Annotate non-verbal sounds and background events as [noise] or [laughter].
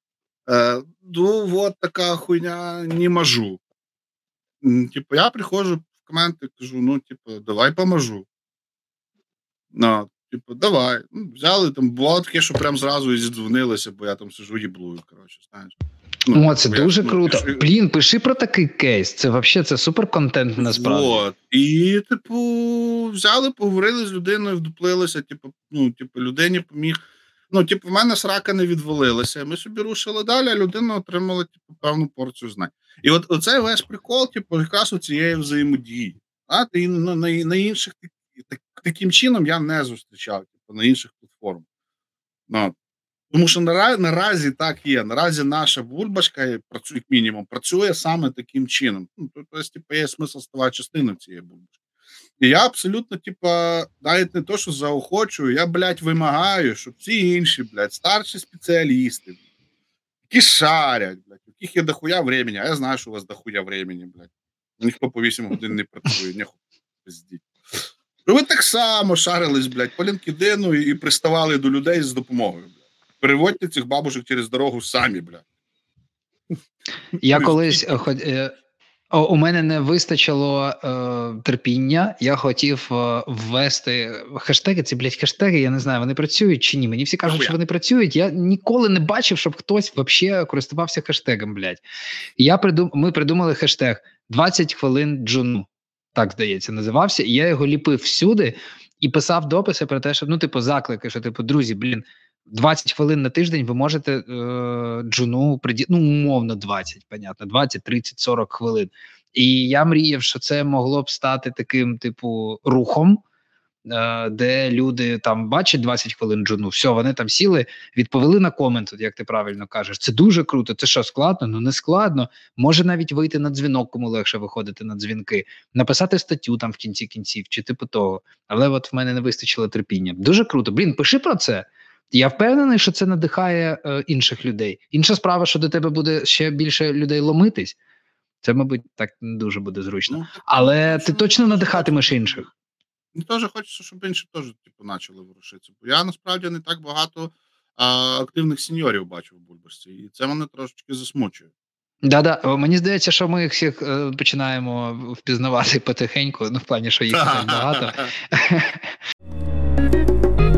Е, ну, от така хуйня, не можу. Типу, я приходжу в коменти, кажу: ну, типу, давай поможу. Ну, типу, давай. Ну, взяли там, було таке, що прям зразу і зідзвонилися, бо я там сижу їблую, коротше, знаєш. Ну, О, це я- дуже ну, круто. ж- Блін, пиши про такий кейс. Це взагалі це супер контент насправді. Вот. І, типу, взяли, поговорили з людиною, вдуплилися, типу, ну, типу, людині поміг. Ну, типу, в мене срака не відвалилася. Ми собі рушили далі, а людина отримала, типу, певну порцію знань. І от оцей весь прикол, типу, якраз у цієї взаємодії. А ти на, на, на інших так, так, таким чином я не зустрічав, типу, на інших платформах. Ну, тому що наразі, наразі так є. Наразі наша бульбашка працює, мінімум, працює саме таким чином. Ну, тобто, типу, є смисл ставати частиною цієї бульбашки. І я абсолютно, типа, навіть не то, що заохочую, я, блядь, вимагаю, щоб ці інші, блядь, старші спеціалісти, які шарять, блядь, у яких є дохуя времени, а я знаю, що у вас дохуя времени, блядь. Ніхто по 8 годин не працює, нехуй пиздіть. Ви так само шарились, блядь, по LinkedIn і приставали до людей з допомогою, блядь. Переводьте цих бабушек через дорогу самі, блядь. Я колись ж- е, о, у мене не вистачило е, терпіння. Я хотів е, ввести хештеги. Ці блядь, хештеги. Я не знаю, вони працюють чи ні. Мені всі кажуть, що вони працюють. Я ніколи не бачив, щоб хтось взагалі користувався хештегом. Блядь. Я придум... Ми придумали хештег 20 хвилин джуну. Так здається, називався. І я його ліпив всюди і писав дописи про те, що ну, типу, заклики, що типу, друзі, блін. 20 хвилин на тиждень ви можете е, джуну приді... ну, умовно 20, понятно, 20, 30, 40 хвилин. І я мріяв, що це могло б стати таким, типу, рухом, де люди там бачать 20 хвилин джуну, все, вони там сіли, відповіли на комент, як ти правильно кажеш. Це дуже круто. Це що, складно? Ну не складно. Може навіть вийти на дзвінок, кому легше виходити на дзвінки, написати статтю там в кінці кінців, чи типу того. Але от в мене не вистачило терпіння. Дуже круто. Блін, пиши про це. Я впевнений, що це надихає е, інших людей. Інша справа, що до тебе буде ще більше людей ломитись. Це, мабуть, так не дуже буде зручно. Ну, Але ти точно надихатимеш інших. Мені теж хочеться, щоб інші теж типу, почали ворушитися. Бо я насправді не так багато а, активних сеньорів бачу в Бульбашці, і це мене трошечки засмучує. Да-да, мені здається, що ми їх всіх е, починаємо впізнавати потихеньку, ну в плані, що їх так багато. [laughs]